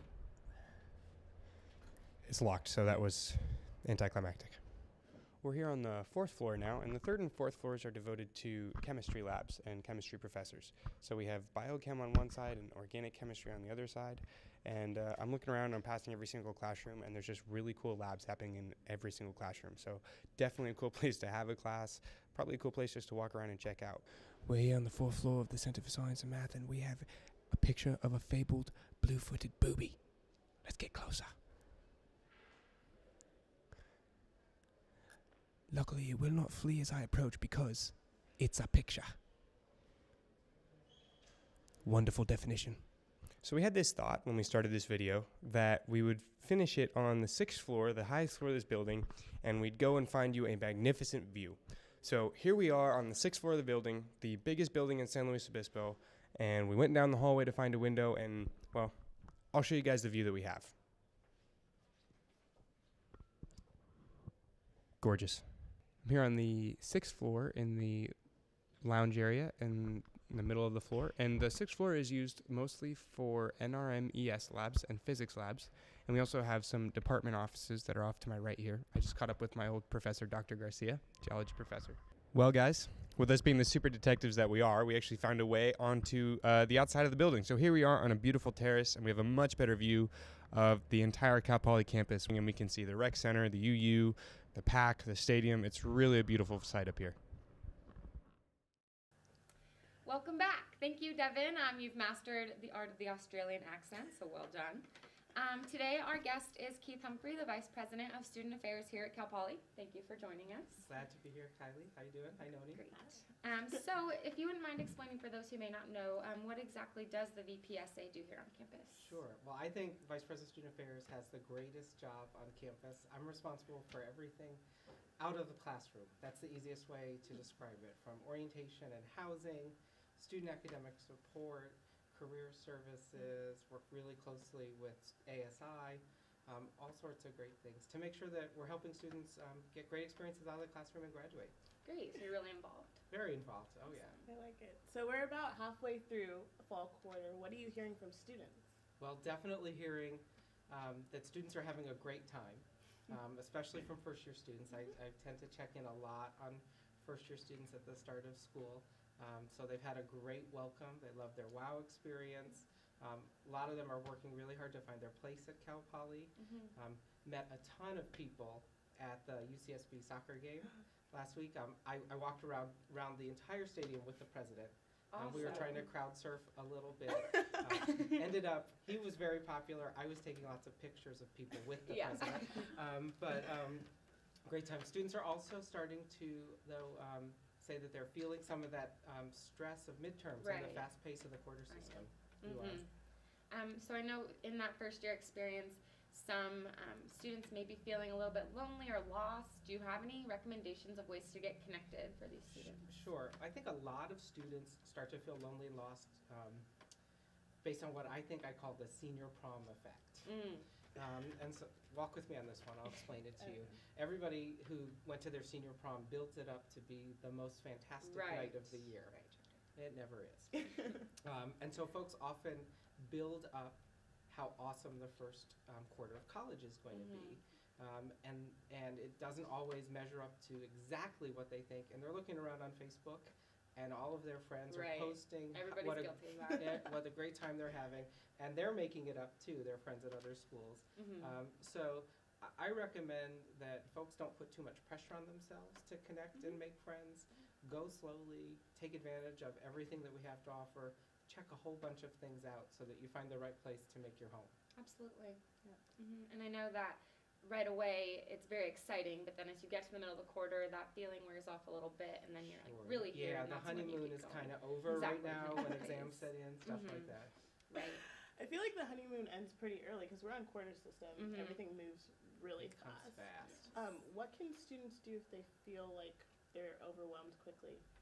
It's locked, so that was anticlimactic. We're here on the fourth floor now, and the third and fourth floors are devoted to chemistry labs and chemistry professors. So we have biochem on one side and organic chemistry on the other side. And uh, I'm looking around, I'm passing every single classroom, and there's just really cool labs happening in every single classroom. So definitely a cool place to have a class, probably a cool place just to walk around and check out. We're here on the fourth floor of the Center for Science and Math, and we have a picture of a fabled blue-footed booby. Let's get closer. Luckily, it will not flee as I approach because it's a picture. Wonderful definition. So, we had this thought when we started this video that we would finish it on the sixth floor, the highest floor of this building, and we'd go and find you a magnificent view. So, here we are on the sixth floor of the building, the biggest building in San Luis Obispo, and we went down the hallway to find a window, and well, I'll show you guys the view that we have. Gorgeous. I'm here on the sixth floor in the lounge area in the middle of the floor. And the sixth floor is used mostly for NRM ES labs and physics labs. And we also have some department offices that are off to my right here. I just caught up with my old professor, Dr. Garcia, geology professor. Well, guys, with us being the super detectives that we are, we actually found a way onto uh, the outside of the building. So here we are on a beautiful terrace, and we have a much better view of the entire Cal Poly campus. And we can see the rec center, the UU, the PAC, the stadium. It's really a beautiful sight up here. Welcome back. Thank you, Devin. Um, you've mastered the art of the Australian accent, so well done. Um, today, our guest is Keith Humphrey, the Vice President of Student Affairs here at Cal Poly. Thank you for joining us. Glad to be here, Kylie. How you doing? Hi, Noni. Great. Um, so, if you wouldn't mind explaining for those who may not know, um, what exactly does the VPSA do here on campus? Sure. Well, I think Vice President of Student Affairs has the greatest job on campus. I'm responsible for everything out of the classroom. That's the easiest way to describe it, from orientation and housing, student academic support, career services, work really closely with ASI, um, all sorts of great things to make sure that we're helping students um, get great experiences out of the classroom and graduate. Great. So, you're really involved. Very involved. Oh, yeah. I like it. So we're about halfway through fall quarter. What are you hearing from students? Well, definitely hearing um, that students are having a great time, um, especially from first year students. I, I tend to check in a lot on first year students at the start of school. Um, so they've had a great welcome. They love their WOW experience. Um, a lot of them are working really hard to find their place at Cal Poly. Mm-hmm. Um, met a ton of people at the UCSB soccer game last week. Um, I, I walked around around the entire stadium with the president. Um, we were trying to crowd surf a little bit. Uh, ended up, he was very popular. I was taking lots of pictures of people with the Yeah. president. Um, but um, great time. Students are also starting to, though, um, say that they're feeling some of that um, stress of midterms and the Right. fast pace of the quarter Right. system. hmm Um, so I know in that first year experience, some um, students may be feeling a little bit lonely or lost. Do you have any recommendations of ways to get connected for these students? Sure. I think a lot of students start to feel lonely and lost um, based on what I think I call the senior prom effect. Mm. Um, and so, walk with me on this one. I'll explain it to you. Everybody who went to their senior prom built it up to be the most fantastic night of the year. Right. It never is. Um, and so, folks often build up how awesome the first um, quarter of college is going to be. Um, and, and it doesn't always measure up to exactly what they think. And they're looking around on Facebook, and all of their friends Right. are posting Everybody's what a, guilty of that. yeah, what a great time they're having. And they're making it up too, their friends at other schools. Mhm. Um, so I- I recommend that folks don't put too much pressure on themselves to connect and make friends. Go slowly, take advantage of everything that we have to offer, check a whole bunch of things out so that you find the right place to make your home. Absolutely. hmm And I know that right away it's very exciting, but then as you get to the middle of the quarter, that feeling wears off a little bit, and then you're like Sure. really here. Yeah, and the that's when you honeymoon is kind of over right Exactly. now when exams set in, stuff like Mhm. that. right. I feel like the honeymoon ends pretty early because we're on quarter system. Mhm. Everything moves really It comes fast. fast. Um, what can students do if they feel like they're overwhelmed quickly?